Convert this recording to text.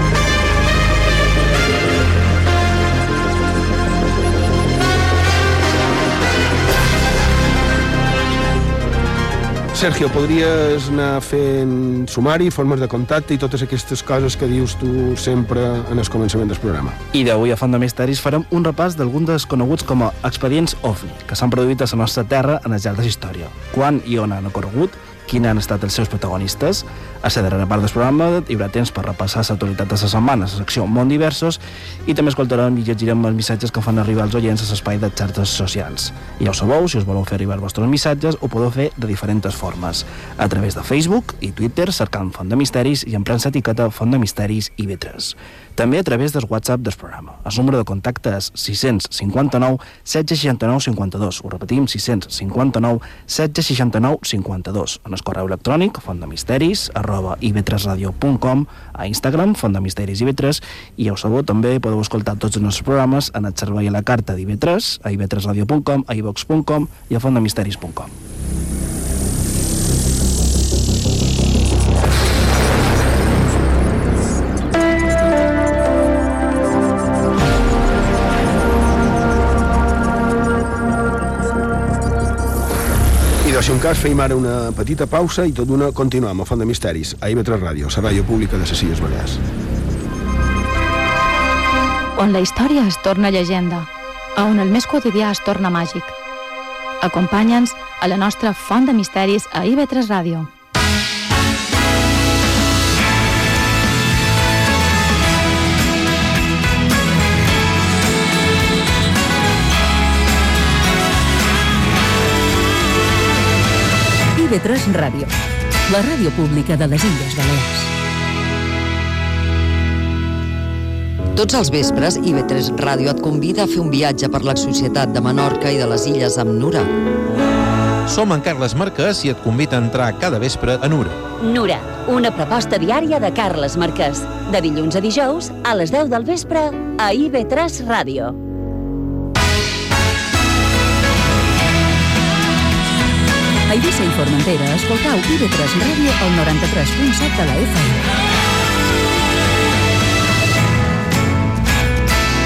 Sergio, podries anar fent sumari, formes de contacte i totes aquestes coses que dius tu sempre en el començament del programa. I d'avui a Font de Misteris farem un repàs d'alguns dels coneguts com a expedients OVNI, que s'han produït a la nostra terra en el llarg de història. Quan i on han ocorregut, quins han estat els seus protagonistes. A la darrera part del programa hi haurà temps per repassar l'actualitat de la setmana, la secció Món Diversos, i també escoltarem i llegirem els missatges que fan arribar els oients a l'espai de xarxes socials. I ja ho sabeu, si us voleu fer arribar els vostres missatges, ho podeu fer de diferents formes. A través de Facebook i Twitter, cercant Font de Misteris i emprant l'etiqueta Font de Misteris i Vetres. També a través del WhatsApp del programa. El número de contacte és 659 769 52. Ho repetim, 659 769 52. En el correu electrònic fontdemisteris arroba ivetresradio.com a Instagram, Font de Misteris i Vetres i ja ho sabeu, també podeu escoltar tots els nostres programes en el servei a la carta d'Ivetres a ivetresradio.com, a ivox.com i a fontdemisteris.com. cas feim ara una petita pausa i tot d'una continuem a Font de Misteris, a IB3 Ràdio, la ràdio pública de les Illes Balears. on la història es torna llegenda, a on el més quotidià es torna màgic. Acompanya'ns a la nostra font de misteris a IB3 Ràdio. IB3 Ràdio, la ràdio pública de les Illes Balears. Tots els vespres, IB3 Ràdio et convida a fer un viatge per la societat de Menorca i de les illes amb Nura. Som en Carles Marquès i et convida a entrar cada vespre a Nura. Nura, una proposta diària de Carles Marquès. De dilluns a dijous, a les 10 del vespre, a IB3 Ràdio. A Eivissa i Formentera, escoltau IB3 Ràdio al 93.7 de la FM.